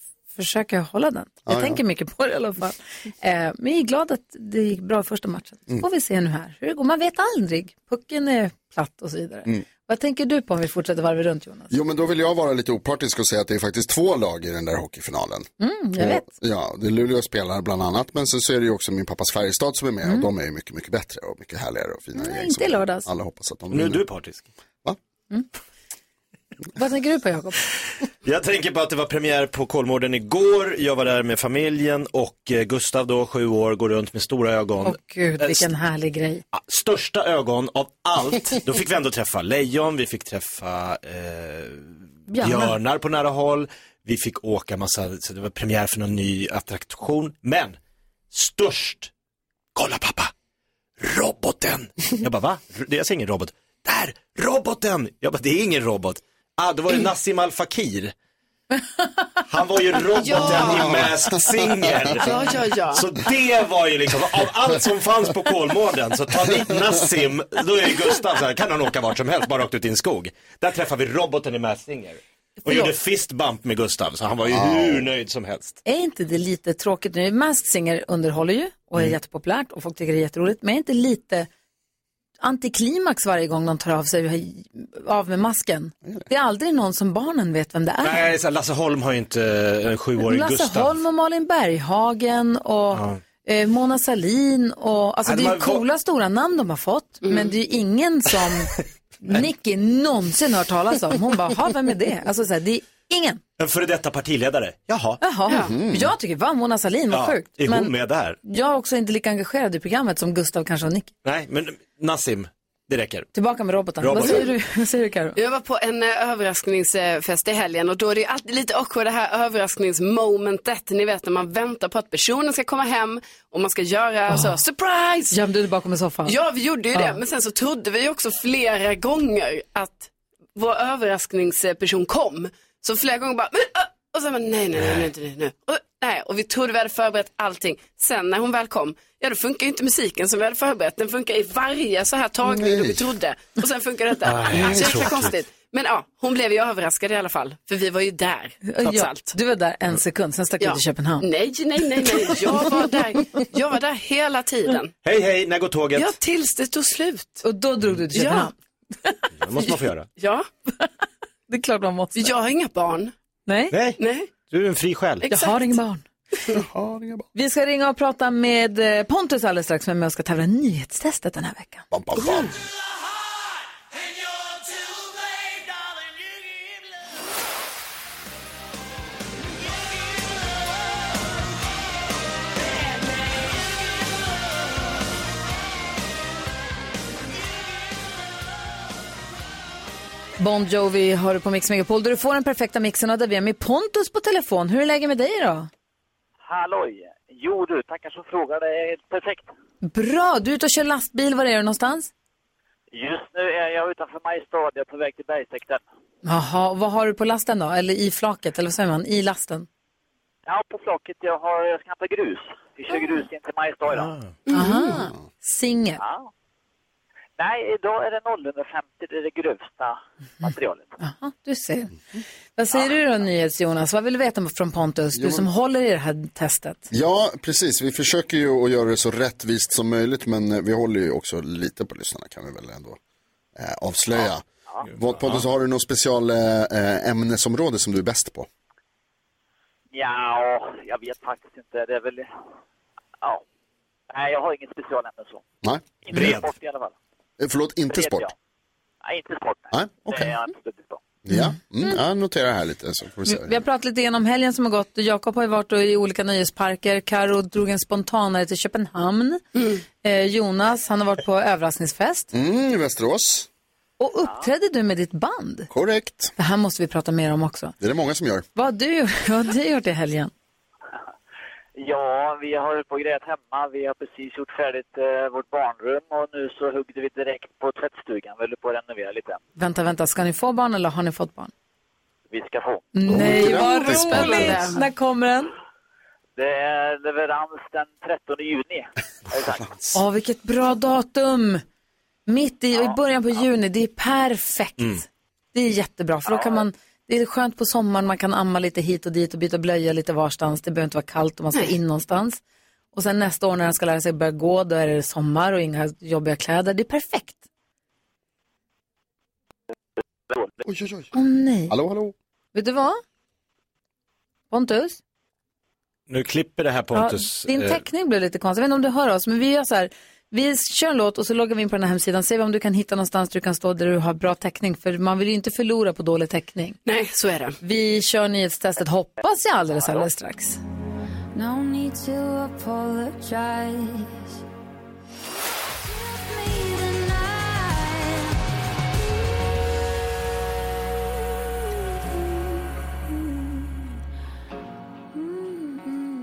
försöker hålla den. Jag Ja, ja. tänker mycket på det i alla fall. Eh, men jag är glad att det gick bra i första matchen. Så Mm. får vi se nu här hur det går. Man vet aldrig. Pucken är platt och så vidare. Mm. Vad tänker du på om vi fortsätter varvet runt, Jonas? Jo, men då vill jag vara lite opartisk och säga att det är faktiskt två lag i den där hockeyfinalen. Mm, jag vet. Och, ja, det är Luleå spelar bland annat, men sen så är det ju också min pappas Färjestad som är med och de är ju mycket, mycket bättre och mycket härligare och finare Mm. Nej, gäng. inte i som lördags. Alla hoppas att de Nu är vinner. du partisk. Vad tänker du på, Jakob? Jag tänker på att det var premiär på Kolmården igår. Jag var där med familjen och eh, Gustav då, sju år, går runt med stora ögon. Åh gud, Eh, vilken härlig grej. Ah, största ögon av allt. Då fick vi ändå träffa lejon, vi fick träffa eh, björnar på nära håll. Vi fick åka massa, så det var premiär för någon ny attraktion. Men störst, kolla pappa, roboten. Jag bara va? Det är ingen robot. Där, roboten! Jag bara det är ingen robot. Ah, då var det Nassim Al Fakir. Han var ju roboten Ja. i Masked Singer. Ja, ja, ja. Så det var ju liksom, av allt som fanns på Kolmården så ta dit Nassim, då är ju Gustav så här, kan han åka vart som helst, bara rakt ut i en skog. Där träffar vi roboten i Masked Singer. Och gjorde fist bump med Gustav, så han var ju Wow. hur nöjd som helst. Är inte det lite tråkigt nu? Masked Singer underhåller ju och är Mm. jättepopulärt och folk tycker det är jätteroligt. Men är inte lite antiklimax varje gång de tar av sig av med masken? Det är aldrig någon som barnen vet vem det är. Nej, så här, Lasse Holm har ju inte eh, en sjuårig Ah. Lasse Gustav. Holm och Malin Berghagen och Ja. eh, Mona Salin och... Alltså Nej, det de är ju har ju coola stora namn de har fått, Mm. men det är ju ingen som Nicky någonsin hört talas om. Hon bara, "Ha, vem är det? Alltså så här, det är ingen. En före detta partiledare. Jaha. Jaha, Mm. Mhm. jag tycker, va, Mona Salin, vad Ja, sjukt. Är hon Men med där? jag är också inte lika engagerad i programmet som Gustav kanske och Nicky. Nej, men Nassim, det räcker. Tillbaka med roboten. Roboten. Vad säger du, vad säger du Karo? Jag var på en eh, överraskningsfest i helgen och då är det ju alltid lite awkward det här överraskningsmomentet. Ni vet när man väntar på att personen ska komma hem och man ska göra så, surprise! Ah. Gömde du dig bakom en soffa? Ah. Ja, vi gjorde ju Ja. det, men sen så trodde vi ju också flera gånger att vår överraskningsperson kom. Så flera gånger bara, men, ö, och sen bara, nej, nej, nej, nej, nej, nej. Och, nej. Och vi trodde vi hade förberett allting. Sen när hon väl kom, ja då funkar ju inte musiken som vi hade förberett. Den funkar i varje så här tagning då vi trodde. Och sen funkar detta. Nej, så jäkla tråkigt. konstigt. Men ja, hon blev ju överraskad i alla fall. För vi var ju där, trots Ja, allt. Du var där en Mm. sekund, sen stack du Ja. till Köpenhamn. Nej, nej, nej, nej. Jag var där, jag var där hela tiden. Hej, hej, när går tåget? Ja, tills det tog slut. Och då drog du till Köpenhamn? Det måste man få göra. Ja. Det är klart man måste. Jag har inga barn. Nej. Nej. Nej. Du är en fri själ. Jag har inga barn. Vi ska ringa och prata med eh, Pontus alldeles strax, som är med och ska tävla i nyhetstestet den här veckan. Bam, bam, bam. Bon Jovi har du på Mix Megapol där du får den perfekta mixen och där vi är med Pontus på telefon. Hur är läget med dig då? Halloj! Jo du, tackar som frågar. Det är perfekt. Bra, du är ute och kör lastbil. Var är du någonstans? Just nu är jag utanför Mariestad. Jag är på väg till bergstäkten. Jaha, vad har du på lasten då? Eller i flaket, eller vad säger man? I lasten? Ja, på flaket. Jag, har, jag ska hämta grus. Vi kör grus in till Mariestad idag. Mm. Aha, singel. Mm. Ja. Nej, eh, idag är det 050. Det är det grövsta materialet. Jaha, du ser. Vad säger du då, NyhetsJonas? Vad vill du veta från Pontus, du Jo, som håller i det här testet? Ja, precis. Vi försöker ju att göra det så rättvist som möjligt, men eh, vi håller ju också lite på lyssnarna kan vi väl ändå eh, avslöja. Vad- Pontus, har du något special eh, ämnesområde som du är bäst på? Ja, jag vet faktiskt inte. Det är väl... Ja. Nej, jag har inget specialämne så. Nej? Inte sport i alla fall. Eh, Förlåt, inte Bred, sport? ja. Nej, inte sport. Nej, Det är jag absolut inte. Ja, mm, jag noterar här lite så får vi se. Vi har pratat lite grann om helgen som har gått. Jakob har ju varit då i olika nöjesparker. Karo drog en spontanare till Köpenhamn. Mm. Eh, Jonas, han har varit på överraskningsfest. Mm, i Västerås. Och uppträdde du med ditt band? Korrekt. Det här måste vi prata mer om också. Det är det många som gör. Vad har du, vad har du gjort i helgen? Ja, vi har hållit på och grejat hemma. Vi har precis gjort färdigt eh, vårt barnrum och nu så huggde vi direkt på tvättstugan. Vi håller på att renovera lite. Vänta, vänta, ska ni få barn eller har ni fått barn? Vi ska få. Nej, vad grattis, Pontus. roligt! När kommer den? Det är leverans den 13 juni. har vi sagt. Åh, vilket bra datum! Mitt i, och i början på juni, det är perfekt. Mm. Det är jättebra, för då kan man, det är skönt på sommaren, man kan amma lite hit och dit och byta blöja lite varstans. Det behöver inte vara kallt och man ska in någonstans. Och sen nästa år när den ska lära sig börja gå, då är det sommar och inga jobbiga kläder. Det är perfekt. Oj, oj, oj. Åh nej. Hallå, hallå. Vet du vad? Pontus? Nu klipper det här Pontus. Ja, din eh, teckning blev lite konstig. Jag vet inte om du hör oss, men vi gör så här. Vi kör en låt och så loggar vi in på den här hemsidan. Se om du kan hitta någonstans du kan stå där du har bra täckning. För man vill ju inte förlora på dålig täckning. Nej, så är det. Vi kör nyhetstestet, hoppas jag, alldeles, alldeles strax. No need to apologize.